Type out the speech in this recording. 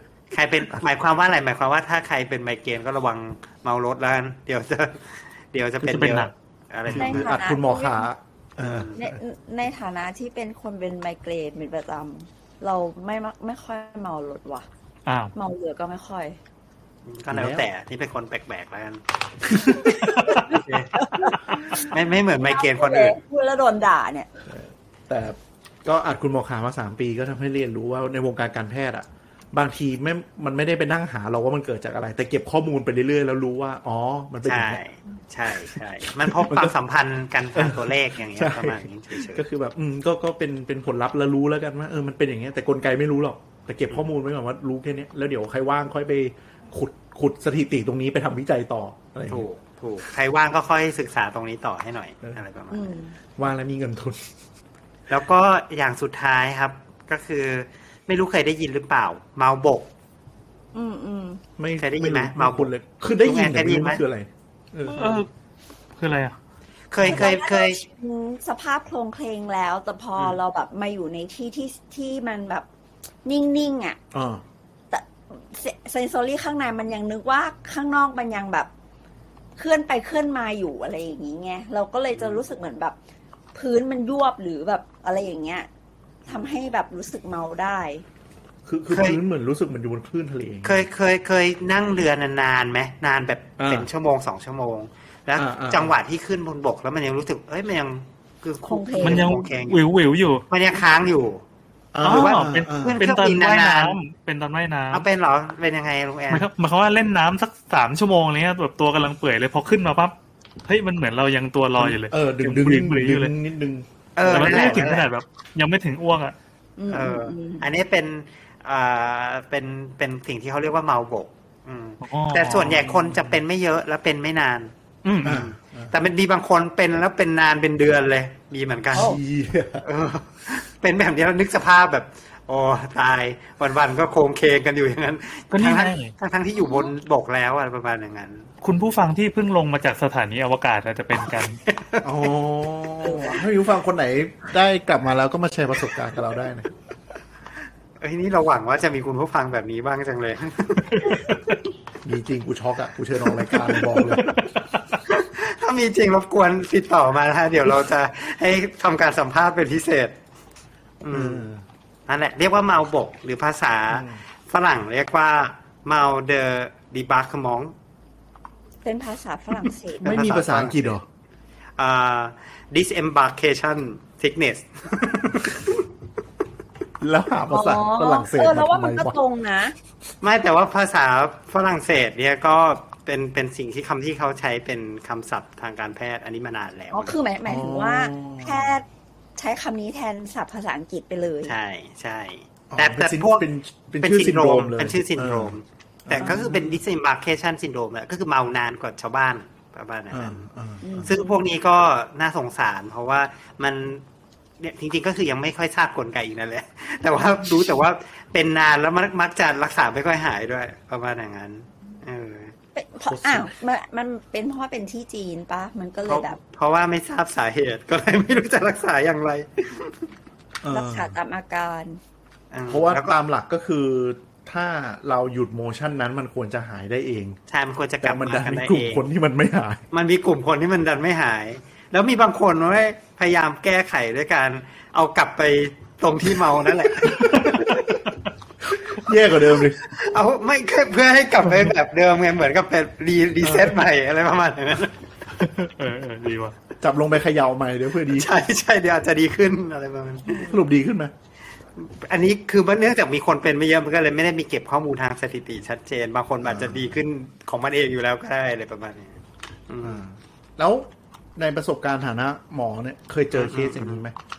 ใครเป็น หมายความว่าอะไร หมายความว่าถ้าใครเป็นไมเกรนก็ระวังเมารถแล้วกันเดี๋ยวจะ เดี๋ยวจะเป็น จะเป็นหนัก เดี๋ยวอะไร ได้ อัดคุณหมอขาเออ ในในฐานะที่เป็นคนเป็นไมเกรนเป็นประจำเราไม่มักไม่ค่อยเมารถว่ะ อ้าว เมาเรือก็ไม่ค่อย ก็แล้วแต่นี่เป็นคนแปลกๆแล้วกัน ไม่ไม่เหมือนไมเกรนคนอื่น พูดแล้วโดนด่าเนี่ย แต่ก็อัดคุณหมอขามาสามปีก็ทำให้เรียนรู้ว่าในวงการการแพทย์อ่ะ บางทีไม่มันไม่ได้ไปนั่งหาเราว่ามันเกิดจากอะไร แต่เก็บข้อมูลไปเรื่อยๆ แล้วรู้ว่า อ๋อ มันเป็นอย่า ใช่ งเงี้ย ใช่ใช่ มันพบความสัมพันธ์กันทางตัวเลขอย่างเงี้ย ใช่ ประมาณนี้เฉย ก็คือแบบ อืมก็ก็เป็นเป็นผลลัพธ์แล้วรู้แล้วกันว่าเออมันเป็นอย่างเงี้ยแต่กลไกไม่รู้หรอก แต่เก็บข้อมูลไว้ก่อนว่ารู้แค่เนี้ยแล้วเดี๋ยวใครว่างค่อยไปขุดขุดสถิติตรงนี้ไปทำวิจัยต่ออะไรอๆย่าง ถู เงี้ย กถูก ใครว่างก็ค่อยศึกษาตรงนี้ต่อให้หน่อยอะไรประมาณ อื นั้น ม ว่างแล้วมีเงินทุน แล้วก็อย่างสุดท้ายครับ ก็คือไม่รู้เคยได้ยินหรือเปล่า เมาบก อืมอืม ไม่ เคยได้ยินไหม รู้ เมา คุณเลย คือได้ยินเคแต่ไม่ยได้ยิน รู้ ไหม มันคืออะไรเออ เออคืออะไรอ่ะ เคยเคยเคย อืมสภาพโครงเคลงแล้ว แต่พออ ม เราแบบมาอยู่ในที่ที่ที่มันแบบนิ่งๆอ่ะ อ่า เซนซอรี่ข้างในมันยังนึกว่าข้างนอกมันยังแบบ เคลื่อนไปเคลื่อนมาอยู่อะไรอย่างนี้ไงเราก็เลยจะรู้สึกเหมือนแบบ พื้นมันยวบหรือแบบอะไรอย่างเงี้ยทำให้แบบรู้สึกเมาได้ คือคือ เคย พื้นเหมือนรู้สึกเหมือนอยู่บนคลื่นทะเล เคยเคยเคยนั่งเรือนานๆไหมนานแบบ อ่า เป็นชั่วโมงสองชั่วโมง แล้ว อ่าอ่า จังหวะที่ขึ้นบนบกแล้วมันยังรู้สึกเอ้ยมันยังคือ คงเพลง มันยัง คงเพลงอ วิ ยู่ ววิวอยู่ มันยังค้างอยู่ อ๋อ หรือว่า เป็น อ่า ขึ้น เป็นตอน เครื่องบิน ว่ายน้ นาน ำเป็นตอนว่ายน้ำ เอาเป็นเหรอเป็นยังไงลุงแอน หมายความหมายความว่าเล่นน้ำสักสามชั่วโมงอะไรเงี้ยแบบตัวกำลังเปื่อยเลยพอขึ้นมาปั๊บเฮ้ยมันเหมือนเรายังตัวลอยอยู่เลย เออดึง ยัง ดึง บุรี ดึง บุรีอยู่เลย นิดนึง เออ แต่มัน นั่นแห ไม่ ละ ถึง นั่ ข นแห นา ละ ดแบบ ยังไม่ถึงอ้วกอ่ะ อืม เอออ อืม อันนี้เป็นอ่าเป็น เป็นสิ่งที่เขาเรียกว่าเมาบก อืม อ๋อ แต่ส่วนใหญ่คนจะเป็นไม่เยอะและเป็นไม่นาน อืม อ่า แต่มันมีบางคนเป็นแล้วเป็นนานเป็นเดือนเลย มีเหมือนกัน เหี้ย เออเป็นแบบนี้แล้วนึกสภาพแบบโอ้ตายวันๆก็โครงเคงกันอยู่อย่างนั้น ก็นี่ไง ทั้งๆทั้งๆที่อยู่บนบกแล้วอะไรประมาณอย่างนั้น คุณผู้ฟังที่เพิ่งลงมาจากสถานีอวกาศอาจจะเป็นกัน อ๋อถ้าอยู่ฟังคนไหนได้กลับมาแล้วก็มาแชร์ประสบการณ์กับเราได้นะ เอ้ยนี่เราหวังว่าจะมีคุณผู้ฟังแบบนี้บ้างจังเลย มีจริงกูช็อกอ่ะ กูเชิญออกรายการเลยบอกเลย ถ้ามีจริงรบกวนติดต่อมานะฮะเดี๋ยวเราจะให้ทำการสัมภาษณ์เป็นพิเศษ อืม นั่นแหละเรียกว่าเมาบก หรือภาษา อืม ฝรั่งเรียกว่าเมาเดอดิบาร์คมอง เป็นภาษาฝรั่งเศส ไม่มีภาษาอังกฤษเหรอ อ่า disembarkation sickness แล้วหาภาษาฝรั่งเศส เออ มา แล้วว่า ทำ มัน ไม ก็ วะ ตรงนะ ไม่แต่ว่าภาษาฝรั่งเศสเนี่ยก็เป็นเป็นสิ่งที่คำที่เขาใช้เป็นคำศัพท์ทางการแพทย์อันนี้มานานแล้ว อ๋อ คือหมายหมายถึงว่า แพทย์ใช้คำนี้แทนศัพท์ภาษาอังกฤษไปเลย ใช่ใช่ อ๋อ แต่ เป็ แต่ นซิน พวก เป็นเป็นชื่อซินโดรมเลย เป็นชื่อซินโดรม แต่ก็คือเป็น disembarkation syndrome แหละก็คือเมานานกว่าชาวบ้านประมาณ อ่า นั้น อ่า อืม ซึ่งพวกนี้ก็น่าสงสาร เพราะว่ามันเนี่ยจริงๆก็คือยังไม่ค่อยทราบกลไกอีกนั่นแหละ แต่ว่ารู้แต่ว่าเป็นนานแล้วมักมักจะรักษาไม่ค่อยหายด้วย ประมาณอย่างนั้นเออ เป็นเพราะอ้าวมันมันเป็นเพราะว่าเป็นที่จีนปะ มันก็ เพ เลย ราะ แบบ เพราะว่าไม่ทราบสาเหตุก็ เลยไม่รู้จะรักษาอย่างไร อ่ รักษาตามอาการ ออ เพราะว่า แล้วก็ ตามหลักก็คือ ถ้าเราหยุดโมชั่นนั้นมันควรจะหายได้เอง ใช่มันควรจะก แต่ ลับ มัน มา ดัน กัน มี ได้ กลุ่ม เอง คนที่มันไม่หาย มันมีกลุ่มคนที่มันดันไม่หาย แล้วมีบางคนเว้ยพยายามแก้ไขด้วยการเอากลับไปตรงที่เมานั่นแหละ แย่กว่าเดิมเลย เอาไม่เพื่อให้กลับไปแบบเดิมไงเหมือนกับเป็นรีรีเซ็ตใหม่อะไรประมาณอย่างนั้น เออเออดีว่ะ จับลงไปเขย่าใหม่เดี๋ยวเพื่อดี ใช่ใช่เดี๋ยวอาจจะดีขึ้นอะไรประมาณนั้น สรุปดีขึ้นไหม อันนี้คือมันเนื่องจากมีคนเป็นไม่เยอะมันก็เลยไม่ได้มีเก็บข้อมูลทางสถิติชัดเจน บางคนอาจจะดีขึ้นของมันเองอยู่แล้วก็ได้อะไรประมาณนี้อืม แล้วในประสบการณ์ฐานะหมอเนี่ย เคยเจอเคสอย่างนี้ไหม